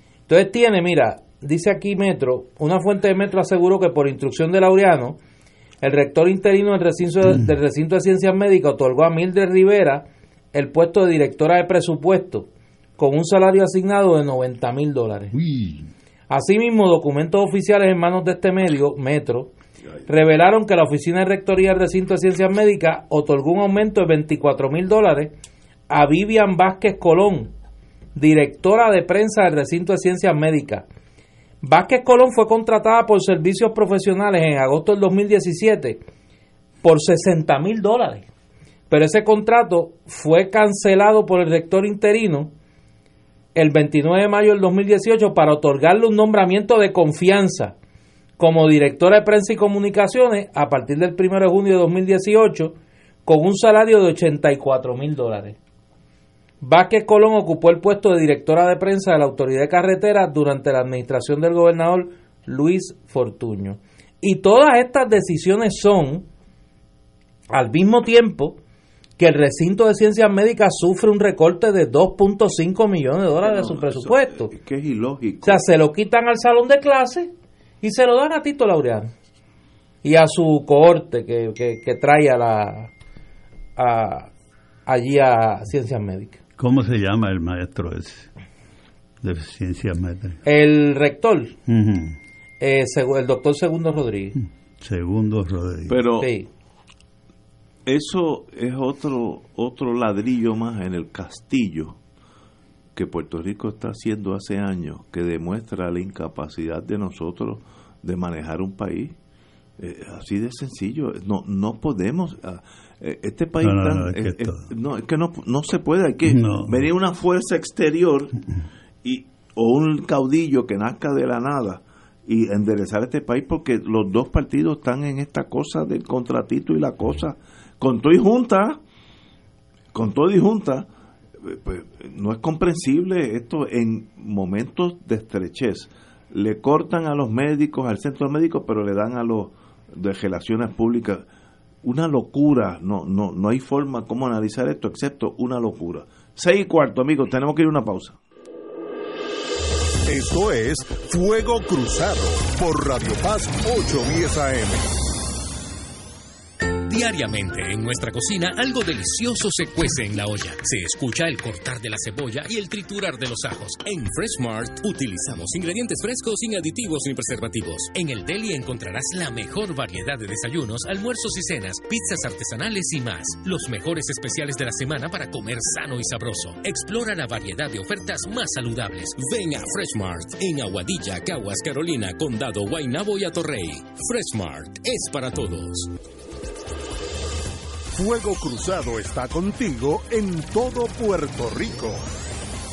Entonces tiene, mira, dice aquí Metro, una fuente de Metro aseguró que por instrucción de Laureano, el rector interino del recinto, mm. del recinto de ciencias médicas otorgó a Mildred Rivera el puesto de directora de presupuesto con un salario asignado de 90 mil dólares. Asimismo, documentos oficiales en manos de este medio, Metro, revelaron que la Oficina de Rectoría del Recinto de Ciencias Médicas otorgó un aumento de 24 mil dólares a Vivian Vázquez Colón, directora de prensa del Recinto de Ciencias Médicas. Vázquez Colón fue contratada por servicios profesionales en agosto del 2017 por 60 mil dólares, pero ese contrato fue cancelado por el rector interino el 29 de mayo del 2018 para otorgarle un nombramiento de confianza como directora de prensa y comunicaciones a partir del 1 de junio de 2018 con un salario de 84 mil dólares. Vázquez Colón ocupó el puesto de directora de prensa de la Autoridad de Carreteras durante la administración del gobernador Luis Fortuño. Y todas estas decisiones son, al mismo tiempo, que el recinto de ciencias médicas sufre un recorte de 2.5 millones de dólares de su presupuesto. que es ilógico. O sea, se lo quitan al salón de clase y se lo dan a Tito Laureano y a su cohorte que, que, trae a la allí a ciencias médicas. ¿Cómo se llama el maestro ese de ciencias médicas? El rector, eh, el doctor Segundo Rodríguez. Segundo Rodríguez. Pero eso es otro otro ladrillo más en el castillo que Puerto Rico está haciendo hace años, que demuestra la incapacidad de nosotros de manejar un país. Eh, así de sencillo, no no podemos. Ah, eh, este país no, es, que no, no, se puede, hay que venir una fuerza exterior y o un caudillo que nazca de la nada y enderezar este país porque los dos partidos están en esta cosa del contratito y la cosa con todo y junta, con todo y junta, eh, pues no es comprensible esto en momentos de estrechez. Le cortan a los médicos, al centro médico, pero le dan a los de relaciones públicas. Una locura, no, no, no hay forma como analizar esto, excepto una locura. Seis y cuarto, amigos, tenemos que ir a una pausa. Esto es Fuego Cruzado por Radio Paz 810 AM. Diariamente en nuestra cocina algo delicioso se cuece en la olla. Se escucha el cortar de la cebolla y el triturar de los ajos. En Freshmart utilizamos ingredientes frescos sin aditivos ni preservativos. En el deli encontrarás la mejor variedad de desayunos, almuerzos y cenas, pizzas artesanales y más. Los mejores especiales de la semana para comer sano y sabroso. Explora la variedad de ofertas más saludables. Ven a Freshmart en Aguadilla, Caguas, Carolina, Condado, Guaynabo y Atorrey. Freshmart es para todos. Fuego Cruzado está contigo en todo Puerto Rico.